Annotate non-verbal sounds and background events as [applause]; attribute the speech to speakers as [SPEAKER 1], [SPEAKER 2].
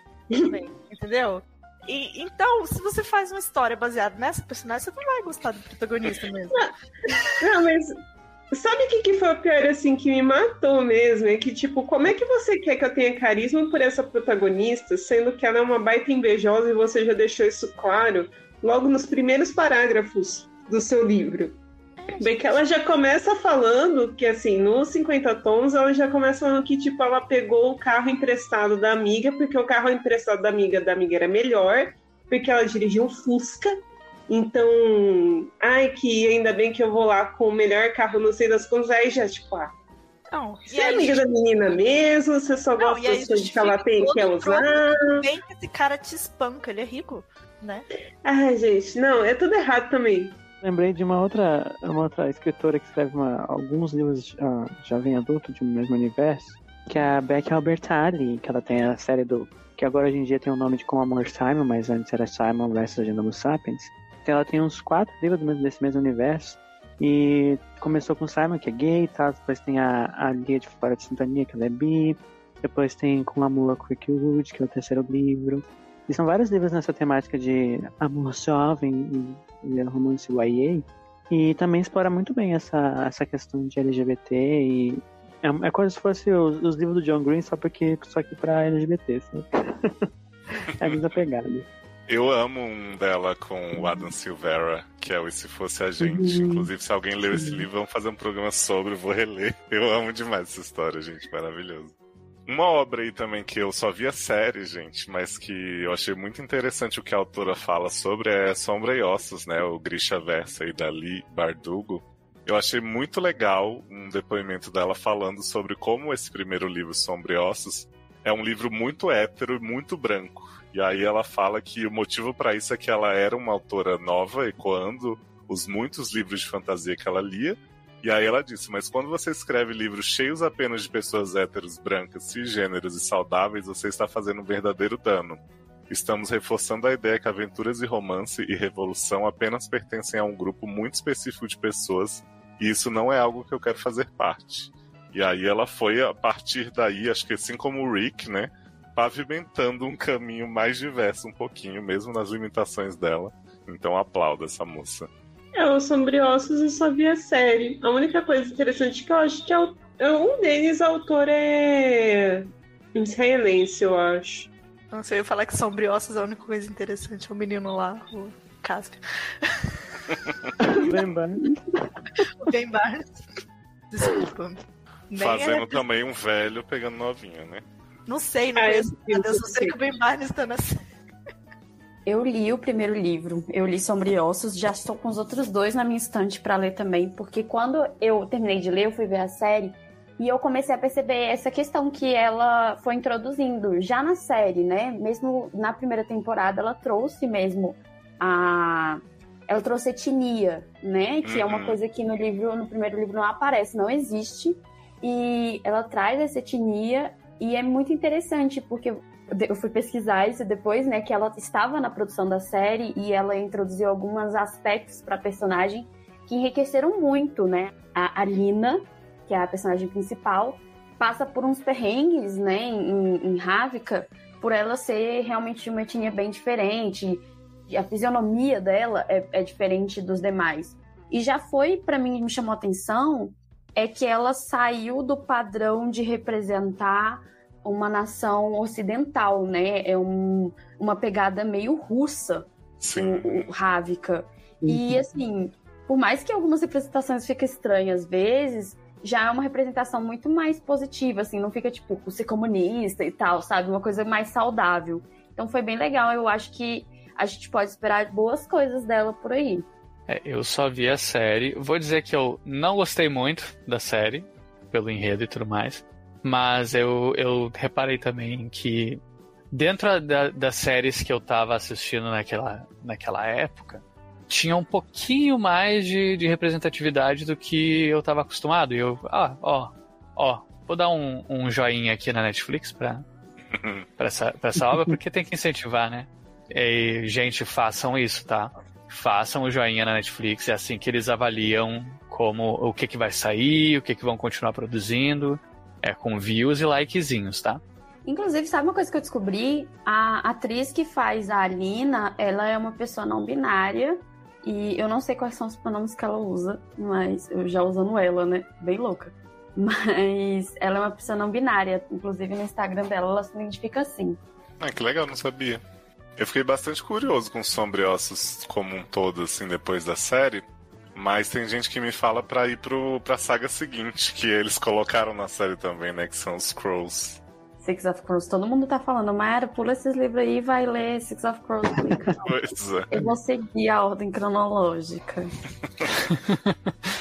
[SPEAKER 1] Também, entendeu? E, então, se você faz uma história baseada nessa personagem, você não vai gostar do protagonista mesmo.
[SPEAKER 2] Não, mas Sabe o que, que foi o pior, assim, que me matou mesmo? É que, tipo, como é que você quer que eu tenha carisma por essa protagonista, sendo que ela é uma baita invejosa e você já deixou isso claro logo nos primeiros parágrafos do seu livro. Bem que ela já começa falando que, assim, nos 50 tons, ela já começa falando que, tipo, ela pegou o carro emprestado da amiga, porque o carro emprestado da amiga da amiga era melhor, porque ela dirigia um Fusca. Então, ai, que ainda bem que eu vou lá com o melhor carro, não sei das contas, aí já, tipo, ah. Não, você é amiga da menina mesmo, você só não, gosta das coisas que ela quer usar.
[SPEAKER 1] Bem que esse cara te espanca, ele é rico, né?
[SPEAKER 2] Ai, gente, não, é tudo errado também.
[SPEAKER 3] Lembrei de uma outra, uma outra escritora que escreve uma, alguns livros uh, jovem adulto de um mesmo universo, que é a Becky Albertalli, que ela tem a série do. que agora hoje em dia tem o nome de Com Amor Simon, mas antes era Simon vs. Agenda Sapiens. Então ela tem uns quatro livros desse mesmo universo. E começou com Simon, que é gay e tal. Depois tem a, a Lia de Fora de Sintonia, que ela é bi. Depois tem Com Amor Quickwood, que é o terceiro livro. E são vários livros nessa temática de amor jovem romance YA. E também explora muito bem essa, essa questão de LGBT e é, é como se fosse os, os, livros do John Green, só porque só que pra LGBT, sabe? [laughs] é a mesma pegada.
[SPEAKER 4] Eu amo um dela com o Adam Silvera, que é o E Se Fosse a Gente. Uhum. Inclusive, se alguém leu esse livro, vamos fazer um programa sobre, vou reler. Eu amo demais essa história, gente, maravilhoso. Uma obra aí também que eu só vi a série, gente, mas que eu achei muito interessante o que a autora fala sobre é Sombra e Ossos, né? O Grisha Versa aí da Lee Bardugo. Eu achei muito legal um depoimento dela falando sobre como esse primeiro livro, Sombra e Ossos, é um livro muito hétero e muito branco. E aí ela fala que o motivo para isso é que ela era uma autora nova, ecoando os muitos livros de fantasia que ela lia, e aí ela disse: Mas quando você escreve livros cheios apenas de pessoas héteros, brancas, cisgêneros e saudáveis, você está fazendo um verdadeiro dano. Estamos reforçando a ideia que aventuras e romance e revolução apenas pertencem a um grupo muito específico de pessoas, e isso não é algo que eu quero fazer parte. E aí ela foi, a partir daí, acho que assim como o Rick, né? Pavimentando um caminho mais diverso um pouquinho, mesmo nas limitações dela. Então aplauda essa moça.
[SPEAKER 2] É, o Sombriossos eu só vi a série. A única coisa interessante que eu acho que é, o, é um deles, autor é israelense, eu acho.
[SPEAKER 1] Não sei, eu falar que Sombriossos é a única coisa interessante. É o menino lá, o Cáspio. [laughs]
[SPEAKER 3] Ben Barnes.
[SPEAKER 1] O Ben Barnes. Desculpa.
[SPEAKER 4] Nem Fazendo é... também um velho pegando novinha, né?
[SPEAKER 1] Não sei, não ah, conheço nada. Eu só sei que o Ben Barnes tá na série.
[SPEAKER 5] Eu li o primeiro livro, eu li Sombriossos, já estou com os outros dois na minha estante para ler também, porque quando eu terminei de ler, eu fui ver a série e eu comecei a perceber essa questão que ela foi introduzindo já na série, né? Mesmo na primeira temporada, ela trouxe mesmo a ela trouxe etnia, né? Que uhum. é uma uhum. coisa que no livro, no primeiro livro não aparece, não existe. E ela traz essa etnia e é muito interessante porque eu fui pesquisar isso depois, né, que ela estava na produção da série e ela introduziu alguns aspectos para a personagem que enriqueceram muito, né? A, Alina, que é a personagem principal, passa por uns perrengues, né, em, Ravika, por ela ser realmente uma etnia bem diferente, a fisionomia dela é, é diferente dos demais. E já foi, para mim, me chamou a atenção é que ela saiu do padrão de representar uma nação ocidental, né? É um, uma pegada meio russa,
[SPEAKER 4] Sim.
[SPEAKER 5] o, o Ravika. E assim, por mais que algumas representações fiquem estranhas às vezes, já é uma representação muito mais positiva, assim, não fica tipo ser comunista e tal, sabe? Uma coisa mais saudável. Então foi bem legal, eu acho que a gente pode esperar boas coisas dela por aí.
[SPEAKER 6] É, eu só vi a série. Vou dizer que eu não gostei muito da série, pelo enredo e tudo mais. Mas eu, eu reparei também que dentro da, das séries que eu tava assistindo naquela, naquela época, tinha um pouquinho mais de, de representatividade do que eu tava acostumado. E eu, ah, ó, ó, vou dar um, um joinha aqui na Netflix pra, [laughs] pra, essa, pra essa obra, porque tem que incentivar, né? E, gente, façam isso, tá? Façam o joinha na Netflix, é assim que eles avaliam como o que, que vai sair, o que, que vão continuar produzindo. É com views e likezinhos, tá?
[SPEAKER 5] Inclusive, sabe uma coisa que eu descobri? A atriz que faz a Alina, ela é uma pessoa não binária. E eu não sei quais são os pronomes que ela usa, mas eu já usando ela, né? Bem louca. [laughs] Mas ela é uma pessoa não binária. Inclusive no Instagram dela ela se identifica assim.
[SPEAKER 4] Ah, que legal, não sabia. Eu fiquei bastante curioso com os sombriossos como um todo, assim, depois da série. Mas tem gente que me fala pra ir pro, pra saga seguinte, que eles colocaram na série também, né? Que são os Crows.
[SPEAKER 5] Six of Crows. Todo mundo tá falando, Mayara, pula esses livros aí e vai ler Six of Crows. [laughs]
[SPEAKER 4] pois é.
[SPEAKER 5] Eu vou seguir a ordem cronológica.